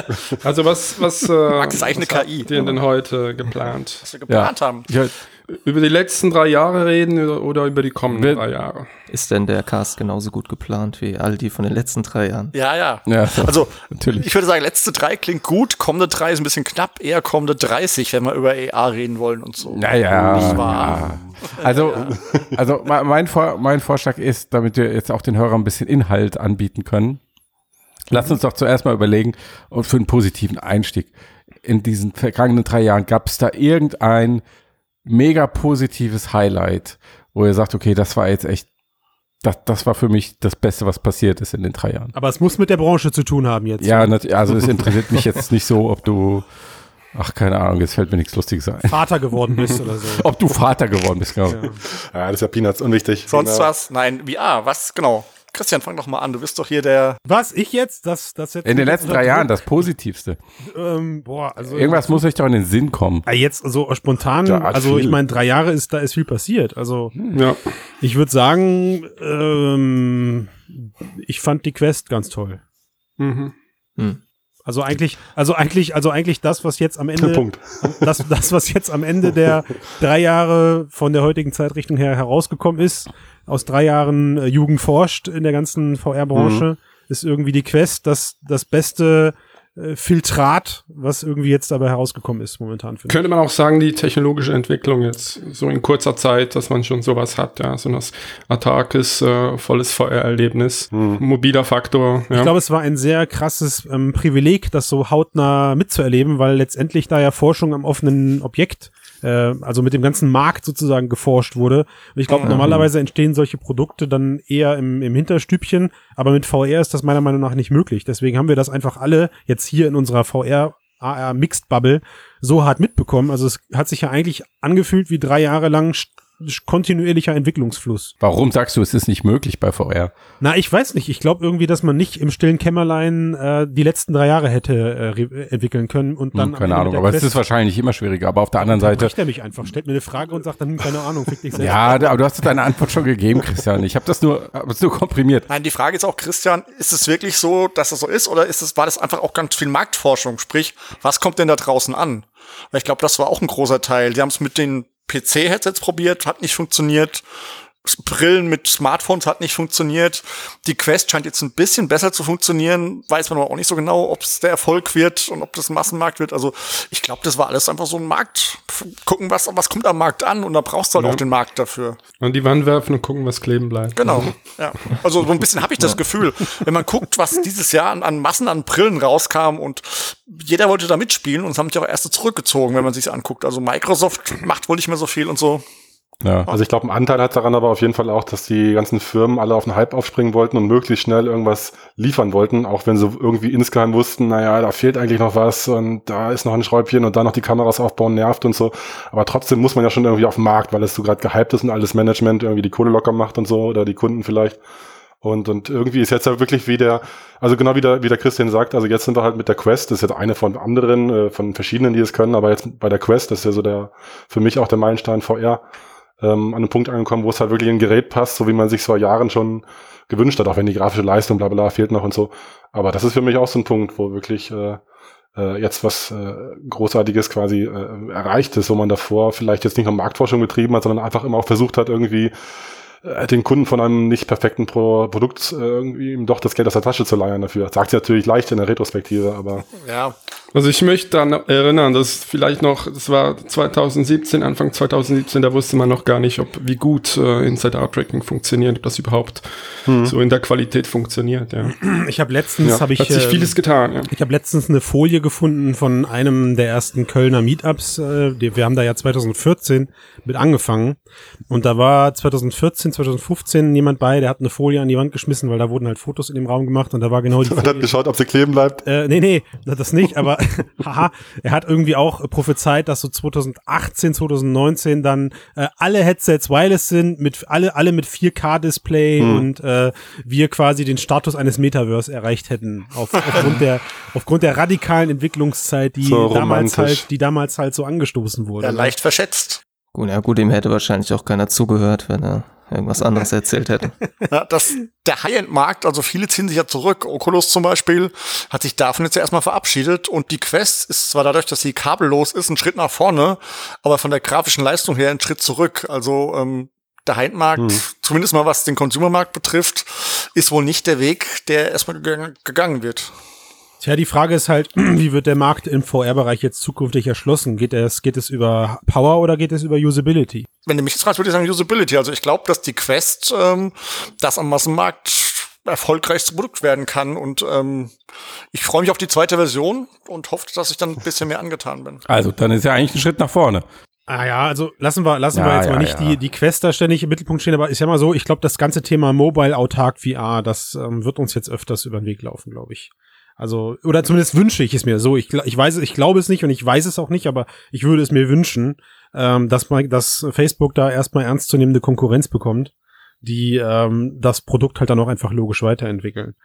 Also was, was, äh, Max ist eigentlich was eine KI. habt ihr denn heute geplant? Was wir geplant haben. Ja, Über die letzten drei Jahre reden oder, über die kommenden Wir- drei Jahre? Ist denn der Cast genauso gut geplant wie all die von den letzten drei Jahren? Ja, ja. ja so, Also, natürlich. ich würde sagen, letzte drei klingt gut, kommende drei ist ein bisschen knapp, eher kommende 30, wenn wir über AR reden wollen und so. Naja. Nicht wahr? Ja. Also, also me- mein, Vor mein Vorschlag ist, damit wir jetzt auch den Hörern ein bisschen Inhalt anbieten können, lass uns doch zuerst mal überlegen und für einen positiven Einstieg. In diesen vergangenen drei Jahren gab es da irgendein mega positives Highlight, wo ihr sagt, okay, das war jetzt echt, das, das war für mich das Beste, was passiert ist in den drei Jahren. Aber es muss mit der Branche zu tun haben jetzt. Ja, also es interessiert mich jetzt nicht so, ob du, ach keine Ahnung, jetzt fällt mir nichts Lustiges ein. Vater geworden bist oder so. Ob du Vater geworden bist, genau. Ja, das ist ja Peanuts unwichtig. Sonst Genau. was? Nein, VR, was genau? Christian, fang doch mal an. Du bist doch hier der. Was? Ich jetzt? Das, das jetzt In den letzten drei Jahren das Positivste. Ähm, boah, also. Irgendwas muss euch doch in den Sinn kommen. Jetzt so spontan, Ja, also viel. ich meine, drei Jahre ist, da ist viel passiert. Also Ja. ich würde sagen, ähm, ich fand die Quest ganz toll. Mhm. Also eigentlich, also eigentlich, also eigentlich das, was jetzt am Ende, Punkt. das, das, was jetzt am Ende der drei Jahre von der heutigen Zeitrichtung her herausgekommen ist, aus drei Jahren äh, Jugend forscht in der ganzen VR-Branche, ist irgendwie die Quest das, das beste äh, Filtrat, was irgendwie jetzt dabei herausgekommen ist momentan. finde ich. Könnte man auch sagen, die technologische Entwicklung jetzt so in kurzer Zeit, dass man schon sowas hat, ja, so das autarkes, äh, volles VR-Erlebnis, mobiler Faktor, ja. Ich glaube, es war ein sehr krasses ähm, Privileg, das so hautnah mitzuerleben, weil letztendlich da ja Forschung am offenen Objekt, äh, also mit dem ganzen Markt sozusagen geforscht wurde. Und ich glaube, normalerweise entstehen solche Produkte dann eher im, im Hinterstübchen, aber mit VR ist das meiner Meinung nach nicht möglich. Deswegen haben wir das einfach alle jetzt hier in unserer VR AR Mixed Bubble so hart mitbekommen. Also es hat sich ja eigentlich angefühlt wie drei Jahre lang kontinuierlicher Entwicklungsfluss. Warum sagst du, es ist nicht möglich bei VR? Na, ich weiß nicht. Ich glaube irgendwie, dass man nicht im stillen Kämmerlein äh, die letzten drei Jahre hätte äh, entwickeln können und dann Hm, keine Ahnung, aber es Quest ist wahrscheinlich immer schwieriger. Aber auf der anderen Seite, er mich einfach, stellt mir eine Frage und sagt dann, keine Ahnung, fick dich selbst. ja, aber du hast deine Antwort schon gegeben, Christian. Ich habe das nur, hab das nur komprimiert. Nein, die Frage ist auch, Christian, ist es wirklich so, dass es so ist, oder ist es, war das einfach auch ganz viel Marktforschung? Sprich, was kommt denn da draußen an? Weil ich glaube, das war auch ein großer Teil. Die haben es mit den PC-Headsets probiert, hat nicht funktioniert. Brillen mit Smartphones hat nicht funktioniert. Die Quest scheint jetzt ein bisschen besser zu funktionieren. Weiß man aber auch nicht so genau, ob es der Erfolg wird und ob das Massenmarkt wird. Also ich glaube, das war alles einfach so ein Markt. Gucken, was, was kommt am Markt an und da brauchst du halt Ja. auch den Markt dafür. An die Wand werfen und gucken, was kleben bleibt. Genau. Ja. Also so ein bisschen habe ich das Gefühl, wenn man guckt, was dieses Jahr an, an Massen an Brillen rauskam und jeder wollte da mitspielen und es haben sich auch erste zurückgezogen, wenn man sich anguckt. Also Microsoft macht wohl nicht mehr so viel und so. Ja. Also ich glaube, ein Anteil hat daran aber auf jeden Fall auch, dass die ganzen Firmen alle auf den Hype aufspringen wollten und möglichst schnell irgendwas liefern wollten, auch wenn sie irgendwie insgeheim wussten, naja, da fehlt eigentlich noch was und da ist noch ein Schräubchen und da noch die Kameras aufbauen nervt und so. Aber trotzdem muss man ja schon irgendwie auf den Markt, weil es so gerade gehypt ist und alles Management irgendwie die Kohle locker macht und so oder die Kunden vielleicht. Und, und irgendwie ist jetzt ja wirklich wie der, also genau wie der, wie der Christian sagt, also jetzt sind wir halt mit der Quest, das ist jetzt eine von anderen, äh, von verschiedenen, die es können, aber jetzt bei der Quest, das ist ja so der, für mich auch der Meilenstein VR, ähm, an einem Punkt angekommen, wo es halt wirklich in ein Gerät passt, so wie man sich vor Jahren schon gewünscht hat, auch wenn die grafische Leistung bla bla fehlt noch und so. Aber das ist für mich auch so ein Punkt, wo wirklich äh, äh, jetzt was äh, Großartiges quasi äh, erreicht ist, wo man davor vielleicht jetzt nicht nur Marktforschung betrieben hat, sondern einfach immer auch versucht hat, irgendwie äh, den Kunden von einem nicht perfekten Pro Produkt äh, irgendwie ihm doch das Geld aus der Tasche zu leiern dafür. Sagt sie natürlich leicht in der Retrospektive, aber Ja. Also ich möchte dann erinnern, dass vielleicht noch, das war 2017, Anfang 2017, da wusste man noch gar nicht, ob wie gut äh, Inside-Out-Tracking funktioniert, ob das überhaupt so in der Qualität funktioniert. Ja. Ich habe letztens, habe ich, Hat sich äh, vieles getan. Ja. Ich habe letztens eine Folie gefunden von einem der ersten Kölner Meetups. Äh, wir haben da ja 2014 mit angefangen. Und da war 2014, 2015 jemand bei, der hat eine Folie an die Wand geschmissen, weil da wurden halt Fotos in dem Raum gemacht und da war genau die man hat geschaut, ob sie kleben bleibt. Äh, nee, nee, das nicht, aber haha, er hat irgendwie auch äh, prophezeit, dass so 2018, 2019 dann äh, alle Headsets wireless sind, mit alle alle mit 4K-Display und äh, wir quasi den Status eines Metaverse erreicht hätten auf, aufgrund der aufgrund der radikalen Entwicklungszeit, die So damals halt die damals halt so angestoßen wurde. ja, leicht verschätzt. Gut, ja gut, ihm hätte wahrscheinlich auch keiner zugehört, wenn er irgendwas anderes erzählt hätte. Ja, das, der High-End-Markt, also viele ziehen sich ja zurück. Oculus zum Beispiel hat sich davon jetzt ja erstmal verabschiedet und die Quest ist zwar dadurch, dass sie kabellos ist, ein Schritt nach vorne, aber von der grafischen Leistung her ein Schritt zurück. Also ähm, der High-End-Markt, zumindest mal was den Consumer-Markt betrifft, ist wohl nicht der Weg, der erstmal gegangen wird. Tja, die Frage ist halt, wie wird der Markt im VR-Bereich jetzt zukünftig erschlossen? Geht es, geht es über Power oder geht es über Usability? Wenn du mich jetzt fragst, würde ich sagen Usability. Also ich glaube, dass die Quest ähm, das am Massenmarkt erfolgreichste Produkt werden kann. Und ähm, ich freue mich auf die zweite Version und hoffe, dass ich dann ein bisschen mehr angetan bin. Also, dann ist ja eigentlich ein Schritt nach vorne. Ah ja, also lassen wir, lassen Ja, wir jetzt ja, mal nicht ja. die, die Quest da ständig im Mittelpunkt stehen, aber ist ja mal so, ich glaube, das ganze Thema Mobile Autark VR, das ähm, wird uns jetzt öfters über den Weg laufen, glaube ich. Also, oder zumindest wünsche ich es mir so. Ich, ich weiß, es- ich glaube es nicht und ich weiß es auch nicht, aber ich würde es mir wünschen, ähm, dass man, dass Facebook da erstmal ernstzunehmende Konkurrenz bekommt, die ähm, das Produkt halt dann auch einfach logisch weiterentwickeln.